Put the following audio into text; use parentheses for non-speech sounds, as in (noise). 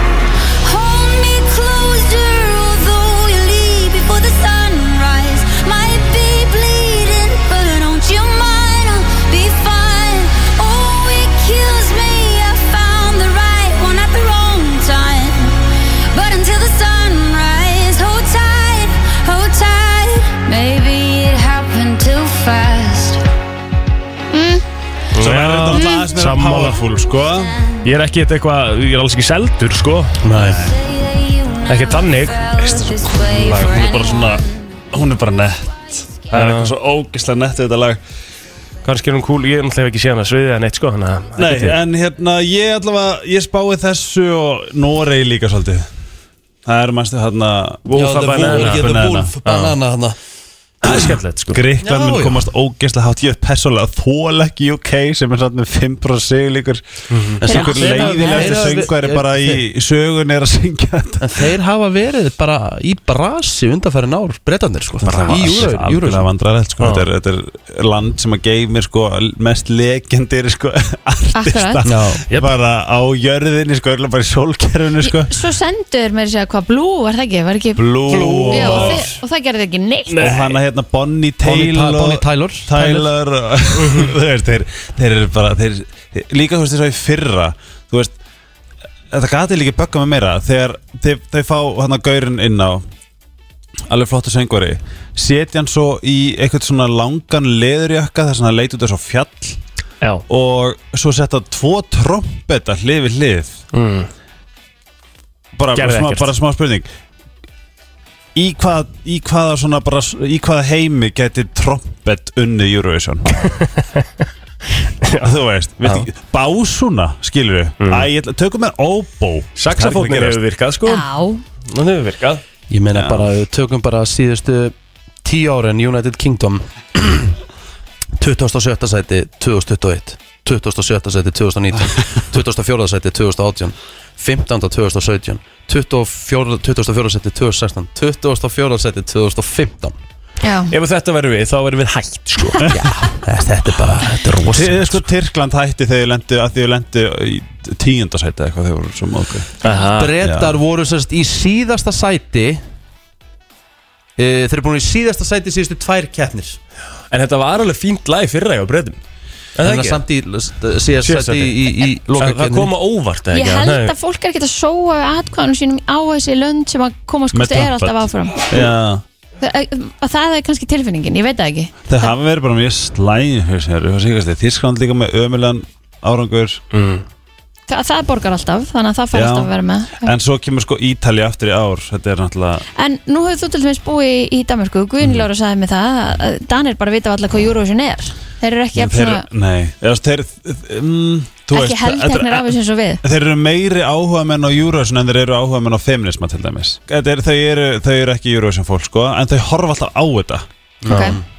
Hold me closer, although you leave before the sunrise. Might be bleeding, but don't you mind? I'll be fine. Oh, it kills me. I found the right one at the wrong time. But until the sunrise, hold tight, hold tight. Maybe it happened too fast. Svo verður þetta alltaf aðeins meira Sammála. powerful sko Ég er ekki eitthvað, ég er alls ekki seldur sko Nei Ekki þannig. Lag, Hún er bara svona, hún er bara nett Það er eitthvað svo ógeðslega nett við þetta lag Kannski er hún cool, ég er náttúrulega ekki séðan að sviðið en eitt sko Þannig að Nei, en hérna ég allavega, ég spái þessu og Norei líka svolítið Það er mæstu hérna Já, Wolf það of voru Banana ekki þetta Banana. Wolf Banana hann Það er skemmtilegt sko Gríkland Já, mun já. komast ógeðslega hátt Ég er persónlega þól ekki UK sem er sann 5% siglíkur Mhm. En Þeir- sigur þeir- leiðilegasti þeir- söngveri þeir- bara í í sögunni er að syngja þetta En þeir hafa verið bara í brasi undanfærin ár breytanir sko Bara í Algjörlega júru vandræðilegt sko þetta er, þetta er land sem að geymir sko mest legendir sko (laughs) artista Já. Jep. bara á jörðinni sko örugglega bara í sólkerfinu sko Svo sendur mér sér hvað Blue var það ekki, var ekki Blue, Já, og, og, þi- og það gerði ekki neitt og hann að hérna Bonnie Bonnie Taylor Ty- Bonnie Tyler. Tyler og- (laughs) þú veist, þeir, þeir eru bara þeir, líka þú veist þess að í fyrra þú veist, þetta gati líka bögga með meira þegar þeir, þeir fá hann að gaurin inn á alveg flottu söngvari setja hann svo í eitthvað svona langan leðurjakka þess að hann leit út þess á fjall Já og svo setja tvo trombetta hlið við hlið Mm. bara, Gerði smá, ekkert. bara smá spurning í, hvað, í, hvaða svona bara, í hvaða heimi geti trombett unnið Eurovision þú veist, veist ekki, básuna skilur við, mm. ætla, tökum með óbó Saxafóknir hefur virkað sko Já, Hann hefur virkað Ég meina bara, við tökum bara síðustu tíu árin United Kingdom (clears throat) 2007. sæti 2021 2007. sæti (laughs) 2019 2004. sæti 2018 15. 2017 24. 2004. sæti 2016 2004. sæti 2015 já Ef þetta verður við, þá verður við hægt sko Þetta er bara, þetta er Þið, rosa sko, Tyrkland hætti þegar þau lendu að þau lendu í tíundasæti eitthvað þegar voru svo móku Ah, Bretar voru sérst í síðasta sæti e, Þeir eru búin í síðasta sæti síðustu tvær keppnir En þetta var alveg fínt lag í fyrra hjá breytum En það Þannig að ekki samt í eh, síðasta Síðasta sæti í, í, í Það- Það lokakeppninni koma óvart eða Ég ekki held að fólk er ekki að sóa atkvæðanum sínum á þessi lönd sem að komast Með hvort er alltaf áfram trompet. Já það, eh, það er kannski tilfinningin, ég veit það ekki Þeir hafa verið bara mjög slæðin Þískland líka með ömulegan árangur það, það borgar alltaf, þannig að það fær Já. alltaf að vera með en, En svo kemur sko Ítali aftur í ár Þetta er náttúrulega nú hefur þú til dæmis búið í, í Danmarku Mhm. Guðni Lóra sagði mig það að Danir bara vita allar hvað Eurovision er þeir eru ekki, jafn þeir, svona, Nei, eða þú veist, þeir mm, þú ekki veist, þetta heldteknir er- af þessu eins og við Þeir eru meiri áhuga menn á Eurovision en þeir eru áhuga menn á feminisma til dæmis Þetta er, þau, eru, þau eru ekki Eurovision fólk sko En þau horfa alltaf á þetta Ok.